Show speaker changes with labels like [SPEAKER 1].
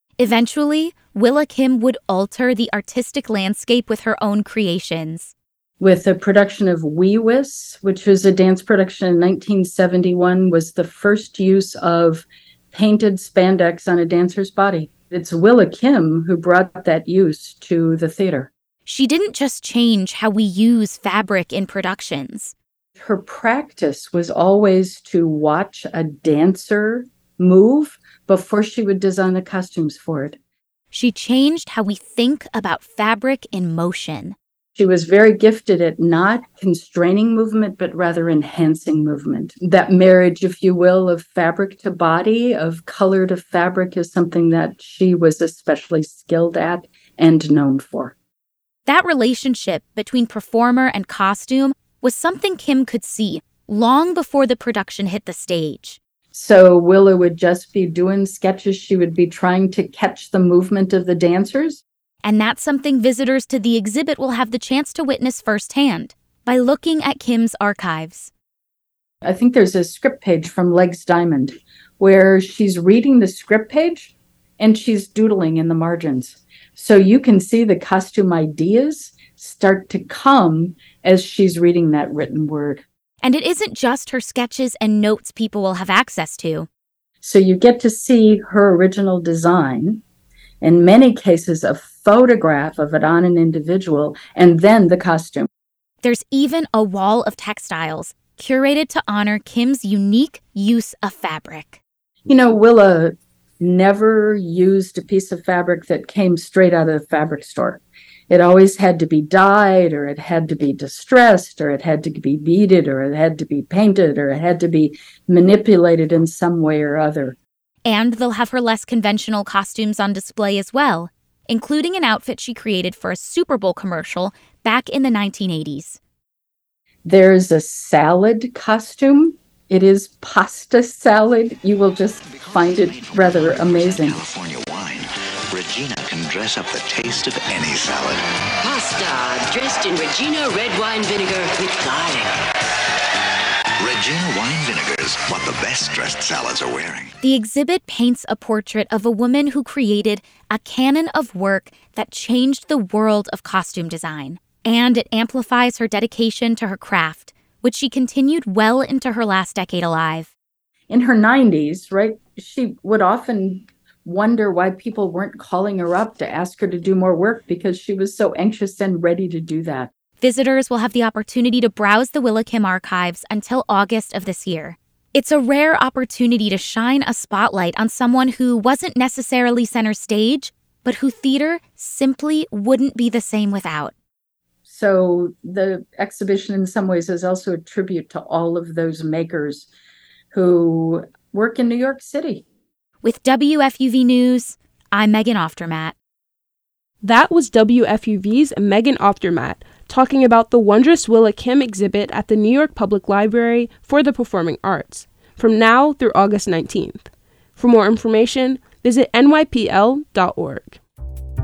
[SPEAKER 1] Eventually, Willa Kim would alter the artistic landscape with her own creations
[SPEAKER 2] with a production of Wee Wis, which was a dance production in 1971, was the first use of painted spandex on a dancer's body. It's Willa Kim who brought that use to the theater.
[SPEAKER 1] She didn't just change how we use fabric in productions.
[SPEAKER 2] Her practice was always to watch a dancer move before she would design the costumes for it.
[SPEAKER 1] She changed how we think about fabric in motion.
[SPEAKER 2] She was very gifted at not constraining movement, but rather enhancing movement. That marriage, if you will, of fabric to body, of color to fabric, is something that she was especially skilled at and known for.
[SPEAKER 1] That relationship between performer and costume was something Kim could see long before the production hit the stage.
[SPEAKER 2] So Willa would just be doing sketches. She would be trying to catch the movement of the dancers
[SPEAKER 1] and that's something visitors to the exhibit will have the chance to witness firsthand by looking at Kim's archives.
[SPEAKER 2] I think there's a script page from Legs Diamond where she's reading the script page and she's doodling in the margins. So you can see the costume ideas start to come as she's reading that written word.
[SPEAKER 1] And it isn't just her sketches and notes people will have access to.
[SPEAKER 2] So you get to see her original design, in many cases, a photograph of it on an individual, and then the costume.
[SPEAKER 1] There's even a wall of textiles curated to honor Kim's unique use of fabric.
[SPEAKER 2] You know, Willa never used a piece of fabric that came straight out of the fabric store. It always had to be dyed, or it had to be distressed, or it had to be beaded, or it had to be painted, or it had to be manipulated in some way or other.
[SPEAKER 1] And they'll have her less conventional costumes on display as well, including an outfit she created for a Super Bowl commercial back in the 1980s.
[SPEAKER 2] There's a salad costume. It is pasta salad. You will just find it rather amazing.
[SPEAKER 3] California wine. Regina can dress up the taste of any salad.
[SPEAKER 4] Pasta dressed in Regina red wine vinegar with garlic.
[SPEAKER 3] Regina wine vinegars, what the best dressed salads are wearing.
[SPEAKER 1] The exhibit paints a portrait of a woman who created a canon of work that changed the world of costume design. And it amplifies her dedication to her craft, which she continued well into her last decade alive.
[SPEAKER 2] In her 90s, right, she would often wonder why people weren't calling her up to ask her to do more work because she was so anxious and ready to do that.
[SPEAKER 1] Visitors will have the opportunity to browse the Willa Kim archives until August of this year. It's a rare opportunity to shine a spotlight on someone who wasn't necessarily center stage, but who theater simply wouldn't be the same without.
[SPEAKER 2] So the exhibition, in some ways, is also a tribute to all of those makers who work in New York City.
[SPEAKER 1] With WFUV News, I'm Megan Oftermatt.
[SPEAKER 5] That was WFUV's Megan Oftermatt talking about the wondrous Willa Kim exhibit at the New York Public Library for the Performing Arts from now through August 19th. For more information, visit nypl.org.